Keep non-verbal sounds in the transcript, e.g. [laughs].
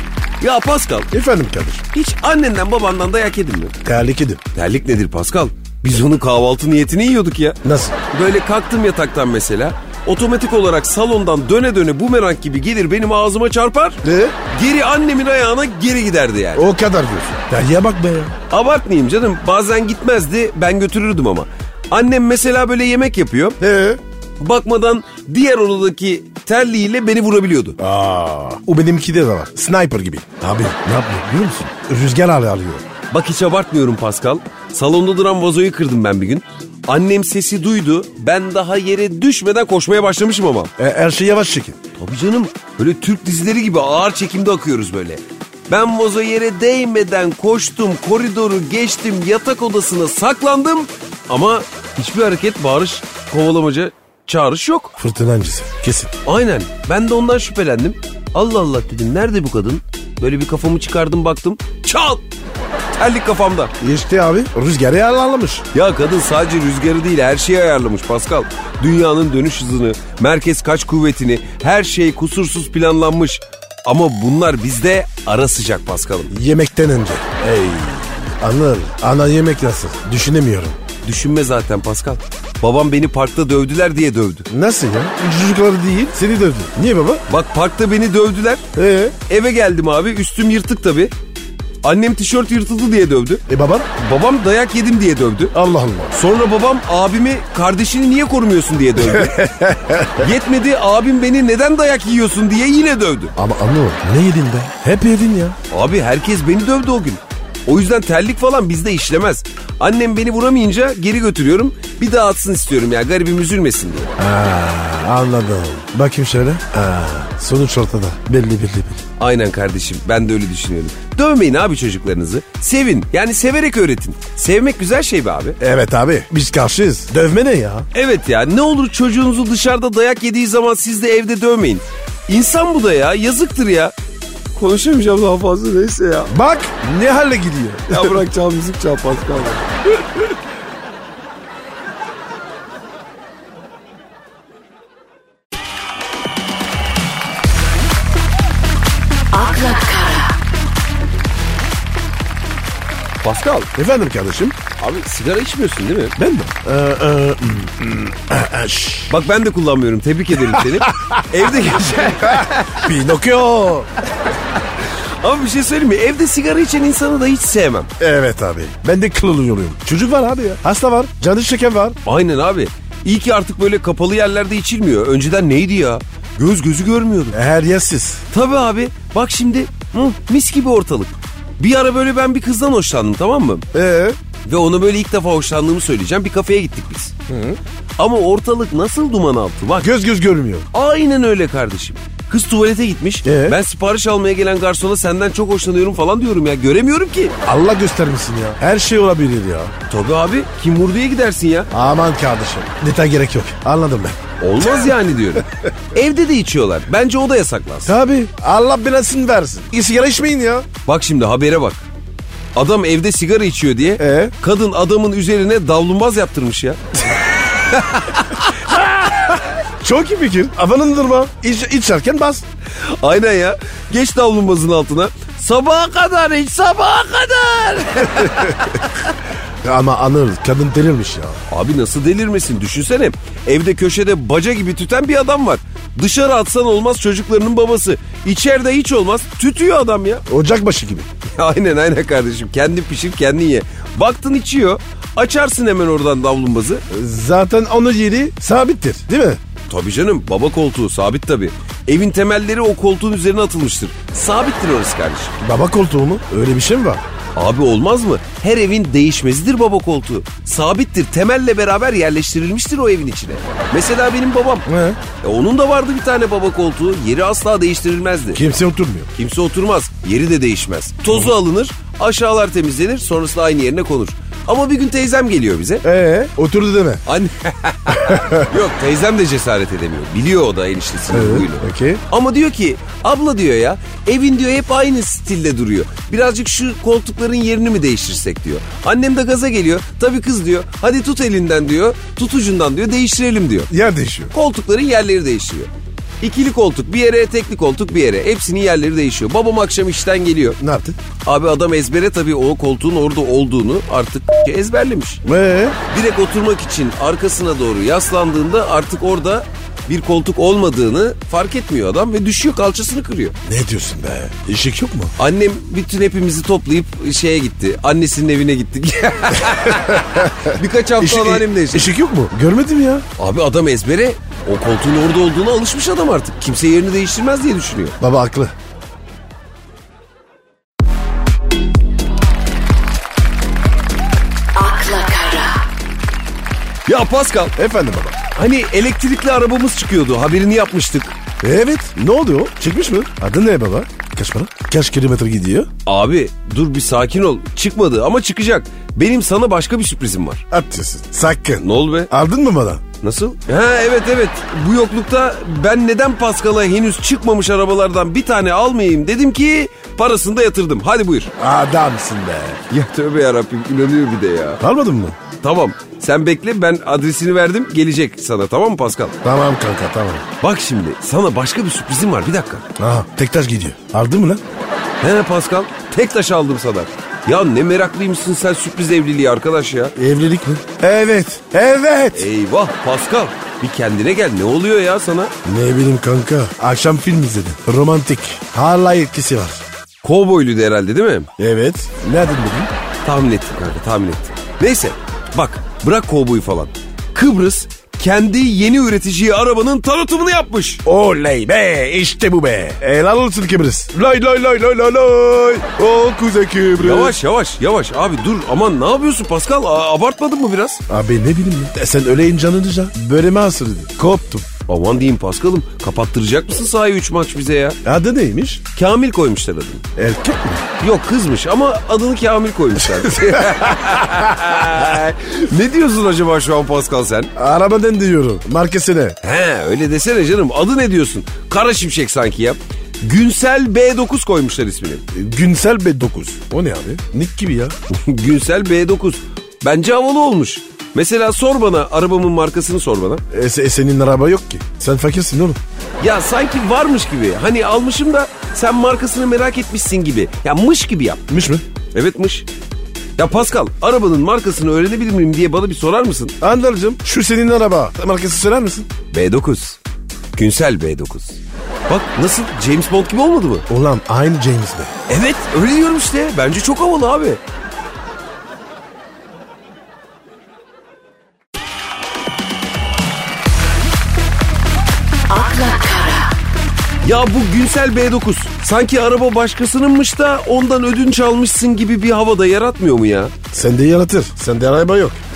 Ya Pascal [laughs] Efendim Kadir. hiç annenden babandan dayak yedin mi? Tehlikedir. Terlik nedir Pascal? Biz onu kahvaltı niyetine yiyorduk ya. Nasıl? Böyle kalktım yataktan mesela. Otomatik olarak salondan döne döne bumerang gibi gelir benim ağzıma çarpar. Ne? Geri annemin ayağına geri giderdi yani. O kadar diyorsun. Terliğe bak be ya. Abartmayayım canım bazen gitmezdi ben götürürdüm ama. Annem mesela böyle yemek yapıyor. Ee? Bakmadan diğer odadaki terliğiyle beni vurabiliyordu. Aa. O benimki de var. Sniper gibi. Tabii. Ne yapıyor biliyor musun? Rüzgar hali alıyor. Bak hiç abartmıyorum Pascal. Salonda duran vazoyu kırdım ben bir gün. Annem sesi duydu. Ben daha yere düşmeden koşmaya başlamışım ama. E, her şey yavaş çekin. Tabii canım. Böyle Türk dizileri gibi ağır çekimde akıyoruz böyle. Ben vazo yere değmeden koştum, koridoru geçtim, yatak odasına saklandım. Ama hiçbir hareket, bağırış, kovalamaca, çağrış yok. Fırtınancısı. Kesin. Aynen. Ben de ondan şüphelendim. Allah Allah dedim. Nerede bu kadın? Böyle bir kafamı çıkardım baktım. Çal! Terlik kafamda. İşte abi rüzgarı ayarlamış. Ya kadın sadece rüzgarı değil her şeyi ayarlamış Pascal. Dünyanın dönüş hızını, merkez kaç kuvvetini, her şey kusursuz planlanmış. Ama bunlar bizde ara sıcak Pascal'ım. Yemekten önce. Ey. Anıl. Ana yemek nasıl? Düşünemiyorum. Düşünme zaten Pascal. Babam beni parkta dövdüler diye dövdü. Nasıl ya? Çocukları değil seni dövdü. Niye baba? Bak parkta beni dövdüler. Ee, Eve geldim abi üstüm yırtık tabii. Annem tişört yırtıldı diye dövdü. e baban? Babam dayak yedim diye dövdü. Allah Allah. Sonra babam abimi kardeşini niye korumuyorsun diye dövdü. Yetmedi abim beni neden dayak yiyorsun diye yine dövdü. Ama Anıl ne yedin be? Hep yedin ya. Abi herkes beni dövdü o gün. O yüzden terlik falan bizde işlemez. Annem beni vuramayınca geri götürüyorum. Bir daha atsın istiyorum ya garibim üzülmesin diye. Aa, anladım. Bakayım şöyle. Aa, sonuç ortada. Belli belli belli. Aynen kardeşim ben de öyle düşünüyorum. Dövmeyin abi çocuklarınızı. Sevin yani severek öğretin. Sevmek güzel şey be abi. Evet abi biz karşıyız. Dövme ne ya? Evet ya ne olur çocuğunuzu dışarıda dayak yediği zaman siz de evde dövmeyin. İnsan bu da ya yazıktır ya. Konuşamayacağım daha fazla neyse ya. Bak ne hale gidiyor. Ya bırak çal müzik çal Pascal. Pascal Efendim kardeşim. abi sigara içmiyorsun değil mi? Ben mi? Ee, e, hmm, hmm, eh, eh, şşş. Bak ben de kullanmıyorum. Tebrik ederim seni. Evde geçen... Pinokyo. Ama bir şey söyleyeyim mi? Evde sigara içen insanı da hiç sevmem. Evet abi. Ben de kılılıyorum. Çocuk var abi ya. Hasta var. Canı şeker var. Aynen abi. İyi ki artık böyle kapalı yerlerde içilmiyor. Önceden neydi ya? Göz gözü görmüyordu. E, Her yersiz. Tabii abi. Bak şimdi hı, mis gibi ortalık. Bir ara böyle ben bir kızdan hoşlandım tamam mı? Ee, Ve ona böyle ilk defa hoşlandığımı söyleyeceğim. Bir kafeye gittik biz. Ama ortalık nasıl duman altı bak. göz göz görmüyor. Aynen öyle kardeşim. Kız tuvalete gitmiş. Ee? Ben sipariş almaya gelen garsona senden çok hoşlanıyorum falan diyorum ya. Göremiyorum ki. Allah göstermesin ya. Her şey olabilir ya. Tabii abi kim vurduya gidersin ya. Aman kardeşim. Detay gerek yok. Anladım ben. [laughs] Olmaz yani diyorum. Evde de içiyorlar. Bence o da yasaklansın. Tabi. Allah belasını versin. E, sigara içmeyin ya. Bak şimdi habere bak. Adam evde sigara içiyor diye Ee? kadın adamın üzerine davlumbaz yaptırmış ya. Çok iyi fikir. Afanın durma. İç, içerken bas. [laughs] Aynen ya. Geç davlumbazın altına. Sabaha kadar iç sabaha kadar. Ama anır. Kadın delirmiş ya. Abi nasıl delirmesin düşünsene. Evde köşede baca gibi tüten bir adam var. Dışarı atsan olmaz çocuklarının babası. İçeride hiç olmaz tütüyor adam ya. [laughs] Ocak başı gibi. aynen aynen kardeşim kendi pişir kendin ye. Baktın içiyor açarsın hemen oradan davlumbazı. E, E, Zaten onun yeri sabittir. Değil mi? Tabii canım baba koltuğu sabit tabii. Evin temelleri o koltuğun üzerine atılmıştır. Sabittir orası kardeşim. Baba koltuğu mu? Öyle bir şey mi var? Abi olmaz mı? Her evin değişmezidir baba koltuğu. Sabittir. Temelle beraber yerleştirilmiştir o evin içine. Mesela benim babam. He. E, onun da vardı bir tane baba koltuğu. Yeri asla değiştirilmezdi. Kimse oturmuyor. Kimse oturmaz. Yeri de değişmez. Tozu alınır. Aşağılar temizlenir. Sonrasında aynı yerine konur. Ama bir gün teyzem geliyor bize. Ee, oturdu deme. Anne. [laughs] Yok teyzem de cesaret edemiyor. Biliyor o da eniştesinin Evet, huyunu. okey. Ama diyor ki abla diyor ya evin diyor hep aynı stilde duruyor. Birazcık şu koltukların yerini mi değiştirsek diyor. Annem de gaza geliyor. Tabii kız diyor hadi tut elinden diyor. Tut ucundan diyor değiştirelim diyor. Yer değişiyor. Koltukların yerleri değişiyor. İkili koltuk bir yere, tekli koltuk bir yere. Hepsinin yerleri değişiyor. Babam akşam işten geliyor. Ne yaptın? Abi adam ezbere tabii o koltuğun orada olduğunu artık ezberlemiş. Ee, Direkt oturmak için arkasına doğru yaslandığında artık orada bir koltuk olmadığını fark etmiyor adam ve düşüyor kalçasını kırıyor. ne diyorsun be? Işık yok mu? Annem bütün hepimizi toplayıp şeye gitti. [laughs] Annesinin evine gittik. Birkaç hafta anneannemle yaşadık. e, ışık yok mu? Görmedim ya. Abi adam ezbere o koltuğun orada olduğuna alışmış adam artık. Kimse yerini değiştirmez diye düşünüyor. Baba haklı. akla kara, Ya Pascal Efendim baba. hani elektrikli arabamız çıkıyordu haberini yapmıştık. E, Evet. Ne oldu o? Çıkmış mı? Adı ne baba? Kaç para? Kaç kilometre gidiyor? Abi dur bir sakin ol çıkmadı ama çıkacak. Benim sana başka bir sürprizim var. Atıyorsun. Sakın. Ne oldu be? Aldın mı bana? Nasıl? Ha evet evet. Bu yoklukta ben neden Pascal'a henüz çıkmamış arabalardan bir tane almayayım dedim ki parasını da yatırdım. Hadi buyur. Adamsın [laughs] be. Ya tövbe yarabbim inanıyor bir de ya. Almadın mı? Tamam sen bekle ben adresini verdim gelecek sana tamam mı Pascal? Tamam kanka tamam. Bak şimdi sana başka bir sürprizim var bir dakika. Aha tektaş gidiyor. Aldın mı lan? He Pascal tek taş aldım sana. Ya ne meraklıymışsın sen sürpriz evliliği arkadaş ya. Evlilik mi? Evet. Evet. Eyvah Pascal bir kendine gel ne oluyor ya sana? Ne bileyim kanka. Akşam film izledim. Romantik. Hala etkisi var. Kovboyluydu herhalde değil mi? Evet. Nereden bildin? Tahmin ettim kanka tahmin ettim. Neyse bak bırak kovboyu falan. Kıbrıs kendi yeni üreticiyi arabanın tanıtımını yapmış. Oley be işte bu be. Helal olsun Kıbrıs. Lay lay lay lay lay lay. O kuzey Kıbrıs. Yavaş yavaş yavaş abi dur aman ne yapıyorsun Pascal A- abartmadın mı biraz? Abi ne bileyim ya. E sen öleyin canını can. Böyle mi asırdı? Koptum. Aman diyeyim Pascal'ım kapattıracak mısın sahayı 3 maç bize ya? Adı neymiş? Kamil koymuşlar adını. Erkek mi? Yok kızmış ama adını Kamil koymuşlar. [laughs] ne diyorsun acaba şu an Pascal sen? Arabadan diyorum. Markesine. He öyle desene canım adı ne diyorsun? Kara Şimşek sanki ya. Günsel B9 koymuşlar ismini. Günsel B9. O ne abi? Nick gibi ya. [laughs] Günsel B9. Bence havalı olmuş. Mesela sor bana arabamın markasını sor bana. E, se- senin araba yok ki. Sen fakirsin oğlum. Ya sanki varmış gibi. Hani almışım da sen markasını merak etmişsin gibi. Ya mış gibi yap. Miş mi? Evet mış. Ya Pascal arabanın markasını öğrenebilir miyim diye bana bir sorar mısın? Andalcığım şu senin araba markası söyler misin? B9. Günsel B9. Bak nasıl James Bond gibi olmadı mı? Ulan aynı James Bond. Evet öyle diyorum işte. Bence çok havalı abi. Ya bu Günsel B9 sanki araba başkasınınmış da ondan ödünç almışsın gibi bir havada yaratmıyor mu ya? Sende yaratır. Sende araba yok.